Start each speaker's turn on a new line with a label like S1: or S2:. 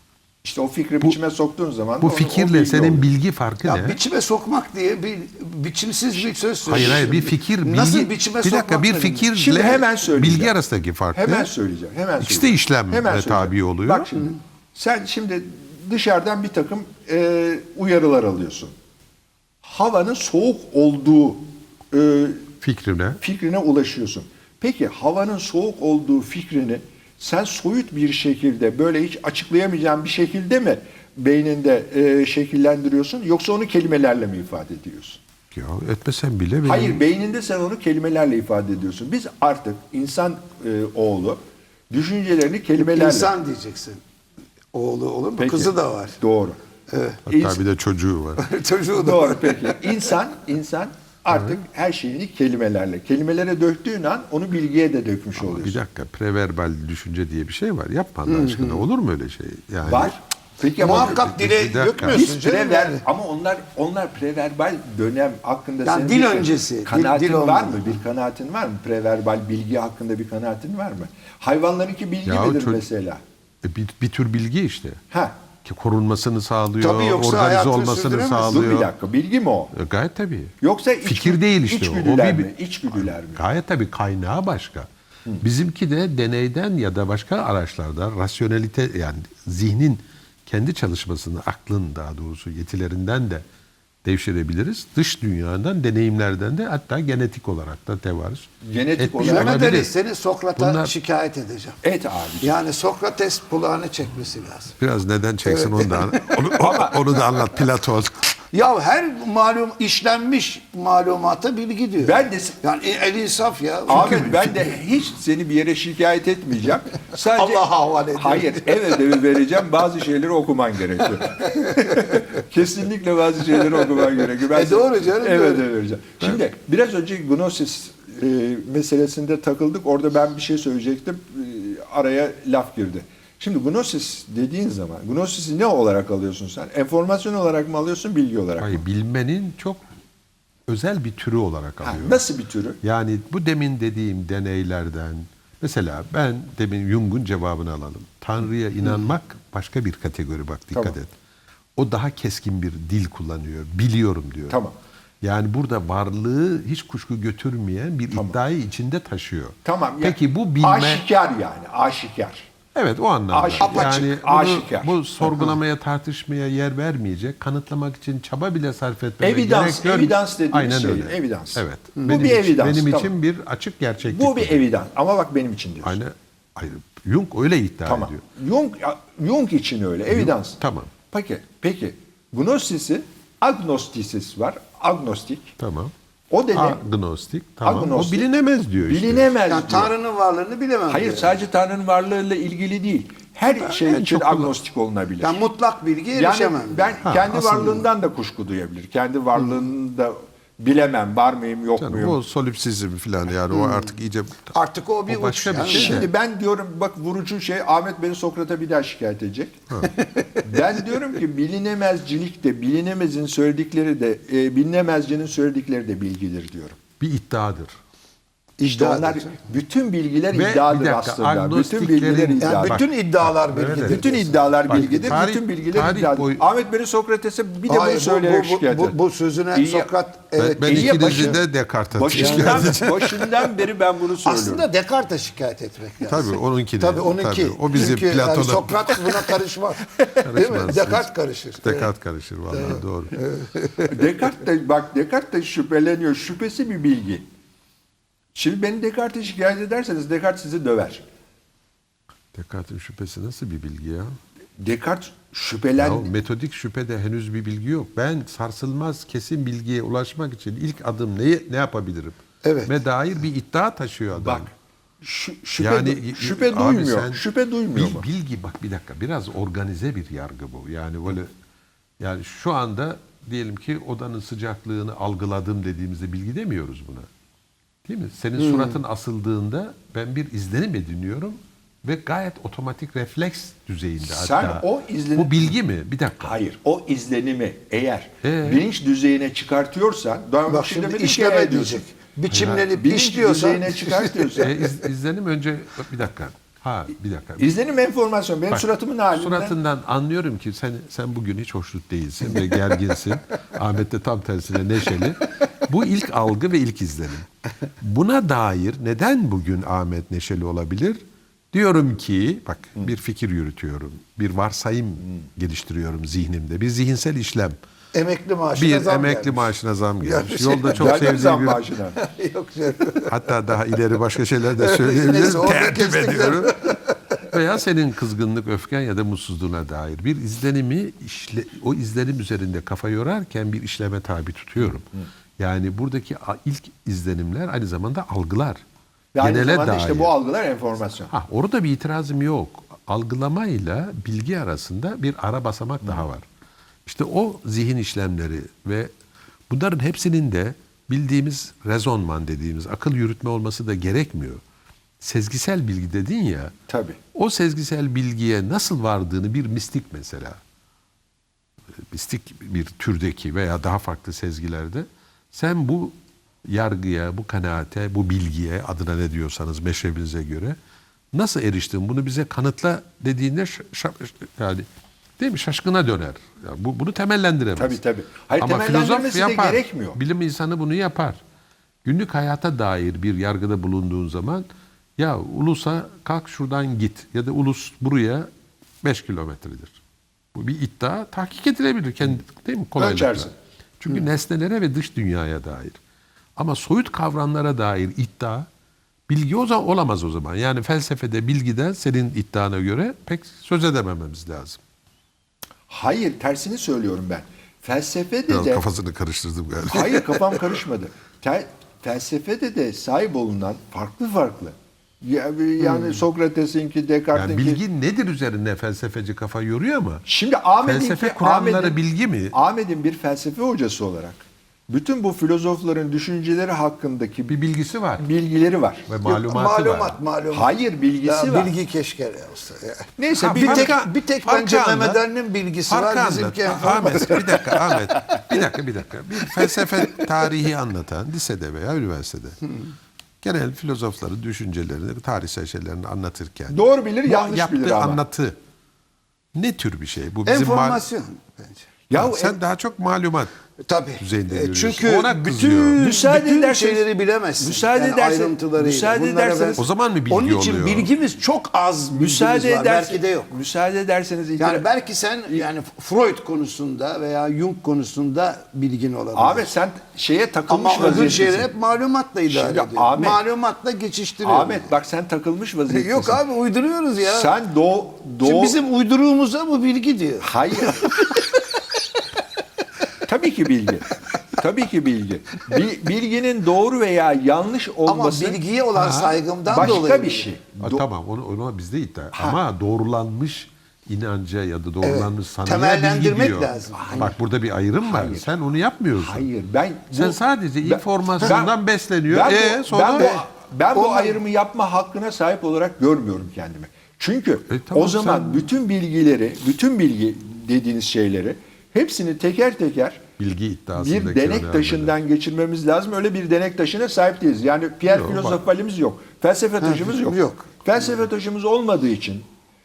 S1: işte o fikri
S2: Bu-
S1: biçime soktuğun zaman da
S2: Bu
S1: o- o
S2: fikirle
S1: bilgi
S2: senin
S1: oluyor.
S2: bilgi farkı
S3: Ya
S2: ne?
S3: biçime sokmak diye bir biçimsiz bir söz söylüyorsun.
S2: Hayır hayır bir fikir bilgi.
S3: Nasıl biçime
S2: bir dakika
S3: sokmak
S2: bir
S3: demek?
S2: fikirle
S1: Şimdi hemen söyleyeceğim.
S2: bilgi arasındaki fark ne?
S1: Hemen söyleyeceğim. Hemen
S2: İkisi de
S1: söyleyeceğim.
S2: işlem ve
S1: söyleyeceğim.
S2: tabi oluyor.
S1: Bak şimdi. Sen şimdi dışarıdan bir takım e, uyarılar alıyorsun. Havanın soğuk olduğu e,
S2: Fikri ne?
S1: fikrine ulaşıyorsun. Peki havanın soğuk olduğu fikrini sen soyut bir şekilde böyle hiç açıklayamayacağın bir şekilde mi beyninde e, şekillendiriyorsun yoksa onu kelimelerle mi ifade ediyorsun?
S2: Ya etmesen bile benim...
S1: Hayır beyninde sen onu kelimelerle ifade ediyorsun. Biz artık insan e, oğlu düşüncelerini kelimelerle.
S3: İnsan diyeceksin. Oğlu olur mu?
S1: Peki.
S3: Kızı da var.
S1: Doğru.
S2: Hatta bir de çocuğu var.
S3: Çocuğu da var.
S1: Doğru peki. İnsan, insan artık her şeyini kelimelerle. Kelimelere döktüğün an onu bilgiye de dökmüş
S2: bir
S1: oluyorsun.
S2: dakika preverbal düşünce diye bir şey var. Yapma Allah aşkına olur mu öyle şey? Yani,
S1: Var. Peki ama
S3: Muhakkak dile
S2: Bir dakika.
S3: dökmüyorsun
S1: biz
S3: canım.
S1: prever,
S3: yani.
S1: ama onlar onlar preverbal dönem hakkında
S3: Yani
S1: senin
S3: dil
S1: bir
S3: öncesi, dil-
S1: kanaatin
S3: dil
S1: var
S3: olmadı.
S1: mı? Bir kanaatin var mı? Preverbal bilgi hakkında bir kanaatin var mı? Hayvanlarınki bilgi
S2: Ya o
S1: midir
S2: çocuk-
S1: mesela?
S2: E, bir, bir tür bilgi işte.
S1: Ha.
S2: Ki korunmasını sağlıyor,
S3: Tabii yoksa
S2: organize
S3: hayatını
S2: olmasını
S3: sürdüremezsin.
S1: Dur bir
S2: sağlıyor.
S1: dakika. Bilgi mi o?
S2: E, gayet tabii.
S1: Yoksa iç-
S2: fikir değil işte o. o.
S1: içgüdüler
S2: bir-
S1: mi? İçgüdüler mi?
S2: Gayet tabii kaynağı başka. Bizimki de deneyden ya da başka araçlarda rasyonelite yani zihnin kendi çalışmasını, aklın daha doğrusu yetilerinden de devşirebiliriz. Dış dünyadan, deneyimlerden de hatta genetik olarak da tevarüz.
S1: Genetik
S2: etmiş
S1: olarak-
S3: Mehmet
S2: olabilir.
S3: Ali seni Sokrat'a
S2: Bunlar-
S3: şikayet edeceğim.
S1: Evet abi.
S3: Yani Sokrates kulağını çekmesi lazım.
S2: Biraz neden çeksin onu da onu, onu- onu da anlat Platon.
S3: Ya her malum işlenmiş malumata bilgi diyor.
S1: Ben de-
S3: yani el insaf ya.
S1: Ahmet ben de hiç seni bir yere şikayet etmeyeceğim. Sadece
S3: Allah'a havale ediyorum.
S1: Hayır, ev ödevi vereceğim. Bazı şeyleri okuman gerekiyor. Kesinlikle bazı şeyleri okuman gerekiyor.
S3: E doğru canım,
S1: Ev
S3: doğru.
S1: ödevi vereceğim. Şimdi biraz önce Gnosis e, meselesinde takıldık. Orada ben bir şey söyleyecektim. E, araya laf girdi. Şimdi Gnosis dediğin zaman Gnosis'i ne olarak alıyorsun sen? Enformasyon olarak mı alıyorsun, bilgi olarak mı?
S2: Hayır, bilmenin çok özel bir türü olarak
S1: Ha,
S2: alıyor.
S1: nasıl bir türü?
S2: Yani bu demin dediğim deneylerden mesela ben demin Jung'un cevabını alalım. Tanrı'ya inanmak başka bir kategori bak dikkat
S1: Tamam.
S2: et. O daha keskin bir dil kullanıyor. Biliyorum diyor.
S1: Tamam.
S2: Yani burada varlığı hiç kuşku götürmeyen bir iddiayı içinde taşıyor.
S1: Tamam. ya-
S2: Peki bu bilme
S1: Aşikar yani, aşikar.
S2: Evet o anlamda.
S1: Aşikar.
S3: Apaçık,
S2: Yani
S1: aşikar.
S2: bunu, bu sorgulamaya, tartışmaya yer vermeyecek, kanıtlamak için çaba bile sarf etmeye
S1: Evidans,
S2: gerek yok.
S1: evidans dediğimiz
S2: Aynen
S1: şey,
S2: öyle.
S1: evidans.
S2: Evet.
S1: Hı. Bu
S2: Benim
S1: bir
S2: için-
S1: evidans,
S2: Benim
S1: tamam.
S2: için bir açık gerçeklik.
S1: Bu bir evidans. Ama bak benim için diyorsun.
S2: Aynen. Hayır. Jung öyle iddia
S1: Tamam.
S2: ediyor.
S1: Jung, Jung için öyle. Evidans.
S2: tamam.
S1: Peki. Peki. Gnosisi, agnostisis var. Agnostik.
S2: Tamam.
S1: O demek
S2: Agnostik. Tamam.
S1: Agnostik.
S2: O bilinemez diyor işte.
S1: bilinemez
S3: Yani
S1: diyor.
S3: Tanrı'nın varlığını bilemem.
S1: Hayır
S3: diyor.
S1: sadece Tanrı'nın varlığıyla ilgili değil. Her şey için
S2: çok kullan-
S1: agnostik olunabilir.
S3: Yani mutlak bilgi
S1: Yani
S3: erişemem.
S1: ben
S2: Ha,
S1: kendi
S2: aslında.
S1: varlığından da kuşku duyabilir. Kendi varlığını da bilemem. Var mıyım yok
S2: Canım,
S1: muyum.
S2: o solipsizm falan yani
S1: Hmm.
S2: o artık iyice
S3: Artık o bir
S2: O başka
S3: uç.
S2: bir
S3: yani.
S2: şey.
S1: Şimdi ben diyorum bak vurucu şey Ahmet beni Sokrat'a bir daha şikayet edecek. ben diyorum ki bilinemezcilik de bilinemezin söyledikleri de e, bilinemezcinin söyledikleri de bilgidir diyorum.
S2: bir iddiadır.
S1: İşte
S3: İddiadır
S1: onlar
S3: canım.
S1: bütün bilgiler
S2: Ve bir
S1: iddiadır
S2: dakika,
S1: aslında. Bütün
S2: agnostiklerin-
S1: bilgiler
S2: Yani
S1: iddiadır.
S3: Yani
S2: Bak,
S3: bütün iddialar
S2: evet,
S3: bilgidir.
S2: evet.
S1: bütün
S3: diyorsun.
S1: iddialar
S2: Bak,
S1: bilgidir.
S2: tarih-
S1: bütün bilgiler
S2: tarih
S1: iddiadır.
S2: boyu-
S1: Ahmet beni Sokrates'e bir de
S3: Hayır,
S1: bunu söyleyerek
S3: bu, bu,
S1: şikayet
S3: bu,
S1: eder.
S3: bu sözüne
S1: İyi-
S3: Sokrat
S2: Ben,
S3: evet,
S2: ben
S1: iyi ya,
S2: ikinizi
S1: başı-
S2: de Descartes'e
S1: Başından, başından beri ben bunu söylüyorum.
S3: aslında Descartes'e şikayet etmek lazım.
S2: Tabii onunki de.
S3: Tabii onunki.
S2: Tabii, o bizim
S3: Çünkü yani
S2: Platon'a-
S3: Sokrat buna karışmaz. Değil mi?
S2: Karışmaz.
S3: Descartes karışır.
S2: Descartes karışır vallahi doğru.
S1: Descartes de, bak Descartes de şüpheleniyor. Şüphesi bir bilgi. Şimdi beni Descartes'e şikayet ederseniz Descartes sizi döver.
S2: Descartes'in şüphesi nasıl bir bilgi ya?
S1: Descartes
S2: Ya
S1: şüphelendi.
S2: metodik şüphede henüz bir bilgi yok. Ben sarsılmaz kesin bilgiye ulaşmak için ilk adım neyi ne yapabilirim?
S3: Evet.
S2: Ve dair bir iddia taşıyor adam.
S1: bak şü- şüphe,
S2: yani
S1: şüphe
S2: abi
S1: duymuyor.
S2: sen-
S1: şüphe duymuyor
S2: bil-
S1: mu?
S2: Bilgi bak bir dakika biraz organize bir yargı bu. Yani böyle yani şu anda diyelim ki odanın sıcaklığını algıladım dediğimizde bilgi demiyoruz buna. Değil mi? Senin
S1: Hmm.
S2: suratın asıldığında ben bir izlenim ediniyorum ve gayet otomatik refleks düzeyinde
S1: Sen
S2: hatta.
S1: o izlenim-
S2: Bu bilgi mi? Bir dakika.
S1: Hayır. O izlenimi eğer
S2: Ee?
S1: bilinç düzeyine çıkartıyorsan daha
S3: Bak
S1: önce
S3: şimdi
S1: demedim ki
S3: işleme
S1: eğer
S3: diyecek.
S1: diyorsun.
S3: Biçimlenip
S1: E, Bilinç
S3: işliyorsan
S1: düzeyine çıkartıyorsan.
S2: E, iz- izlenim önce bir dakika. Ha bir dakika.
S1: izlenim enformasyon. Benim
S2: Bak,
S1: suratımın halinden.
S2: Suratından anlıyorum ki sen sen bugün hiç hoşnut değilsin ve gerginsin. Ahmet de tam tersine neşeli. Bu ilk algı ve ilk izlenim. Buna dair neden bugün Ahmet neşeli olabilir? Diyorum ki bak bir fikir yürütüyorum. Bir varsayım geliştiriyorum zihnimde. Bir zihinsel işlem.
S3: emekli maaşına
S2: Bir
S3: zam
S2: emekli
S3: gelmiş. şey,
S2: maaşına zam gelmiş.
S3: Gelmiş.
S2: Yolda çok
S1: Verdim
S2: sevdiği
S1: zam
S2: bir
S1: maaşına.
S3: Yok canım.
S2: Hatta daha ileri başka şeyler de söyleyebilirim.
S3: Neyse, orada
S2: Tertip
S3: kestik.
S2: ediyorum. Veya senin kızgınlık, öfken ya da mutsuzluğuna dair bir izlenimi işle, o izlenim üzerinde kafa yorarken bir işleme tabi tutuyorum. Yani buradaki a- ilk izlenimler aynı zamanda algılar.
S1: Ve aynı
S2: Genele
S1: zamanda işte
S2: dair.
S1: bu algılar enformasyon.
S2: Ha, orada bir itirazım yok. Algılamayla bilgi arasında bir ara basamak daha var. İşte o zihin işlemleri ve bunların hepsinin de bildiğimiz rezonman dediğimiz akıl yürütme olması da gerekmiyor. Sezgisel bilgi dedin ya.
S1: Tabii.
S2: O sezgisel bilgiye nasıl vardığını bir mistik mesela mistik bir türdeki veya daha farklı sezgilerde sen bu yargıya, bu kanaate, bu bilgiye adına ne diyorsanız meşrebinize göre nasıl eriştin? Bunu bize kanıtla dediğinde ş- ş- yani değil mi şaşkına döner. Ya bu, bunu temellendiremez.
S1: Tabii, tabii. Hayır, temellendirmesi de gerekmiyor.
S2: Bilim insanı bunu yapar. Günlük hayata dair bir yargıda bulunduğun zaman ya ulusa kalk şuradan git ya da ulus buraya 5 kilometredir. Bu bir iddia tahkik edilebilir kendi değil mi kolaylıkla.
S1: Ölçersin.
S2: Çünkü nesnelere ve dış dünyaya dair. Ama soyut kavramlara dair iddia bilgi o zaman olamaz o zaman. Yani felsefede bilgiden senin iddiana göre pek söz edemememiz lazım.
S1: Hayır tersini söylüyorum ben. Felsefede
S2: Biraz
S1: de...
S2: kafasını karıştırdım galiba.
S1: Hayır kafam karışmadı. Te- felsefede de sahip olunan farklı farklı. Ya- Yani Sokrates'inki,
S2: Hmm. Yani
S1: Descartes'inki...
S2: bilgi nedir üzerine felsefeci kafa yoruyor ama
S1: Şimdi Ahmet'in
S2: Felsefe kuramları bilgi mi?
S1: Ahmet'in bir felsefe hocası olarak bütün bu filozofların düşünceleri hakkındaki
S2: bir bilgisi var.
S1: bilgileri var.
S2: Ve malumatı var.
S3: malumat, malumat.
S1: Hayır bilgisi
S3: Ya
S1: var.
S3: Bilgi keşke olsa. ya.
S1: Neyse
S2: Ha,
S1: bir
S3: bir
S2: farkı-
S3: tek bir tek
S2: farkı
S3: bence
S2: anlat.
S3: Mehmet Ali'nin bilgisi var
S2: Farkı
S3: bizimki
S2: anlat. Ah,
S3: enformasyon.
S2: Ahmet bir dakika Ahmet. Bir dakika bir dakika. Bir felsefe tarihi anlatan lisede veya üniversitede genel filozofların düşüncelerini, tarihsel şeylerini anlatırken
S1: Doğru bilir,
S2: bu
S1: yanlış
S2: yaptığı
S1: bilir ama.
S2: anlatı ne tür bir şey? Bu bizim mal-
S3: Enformasyon bence.
S1: Yahu
S2: sen daha çok malumat
S3: Tabii.
S2: düzeyinde
S3: E,
S2: görüyorsun.
S3: Çünkü
S2: Ona
S3: bütün,
S2: kızıyor.
S1: Müsaade
S3: bütün
S1: ederseniz-
S3: şeyleri bilemezsin.
S1: Müsaade ederseniz-
S3: ayrıntılarıyla.
S1: müsaade
S3: Bunlara ben-
S1: ederseniz-
S2: O zaman mı bilgi
S3: Onun için
S2: oluyor?
S3: bilgimiz çok az bilgimiz
S1: müsaade
S3: var.
S1: ederseniz
S3: Belki de yok.
S1: Müsaade ederseniz itiraz-
S3: Yani belki sen yani Freud konusunda veya Jung konusunda bilgin olabilir.
S1: Ahmet sen şeye
S3: Ama
S1: takılmış
S3: öbür
S1: vaziyettesin.
S3: şeyler hep malumatla idare
S1: Şimdi
S3: ediyor.
S1: Ahmet-
S3: Malumatla geçiştiriyor.
S1: Ahmet bak sen takılmış vaziyettesin.
S3: Yok abi uyduruyoruz ya.
S1: Sen doğu
S3: Şimdi
S1: doğu
S3: bizim uyduruğumuza bu bilgi diyor.
S1: hayır. Tabii ki bilgi. Tabii ki bilgi. Bi- bilginin doğru veya yanlış
S3: Ama
S1: olması
S3: bilgiye olan saygımdan
S1: başka
S3: dolayı.
S1: bir şey.
S2: Ha,
S1: Do-
S2: tamam onu, ona bizde iddia. Ama doğrulanmış inanca ya da doğrulanmış sanıya
S3: Temellendirmek
S2: bilgi diyor.
S3: lazım.
S2: Bak burada bir ayrım var. Sen onu yapmıyorsun.
S1: Hayır ben
S2: Sen sadece informasyondan besleniyor.
S1: Ben,
S2: E,
S1: bu,
S2: sonra-
S1: ben, bu, ben bu
S3: Ondan-
S1: ayrımı yapma hakkına sahip olarak görmüyorum kendimi. Çünkü
S2: E, tamam,
S1: o zaman
S2: sen-
S1: bütün bilgileri, bütün bilgi dediğiniz şeyleri hepsini teker teker
S2: Bilgi iddiasındaki
S1: bir denek
S2: önemli.
S1: taşından geçirmemiz lazım. Öyle bir denek taşına sahip değiliz. Yani Pierre
S2: Yok,
S1: filozof
S2: bak.
S1: valimiz yok. Felsefe taşımız yok.
S3: yok.
S1: Felsefe taşımız olmadığı için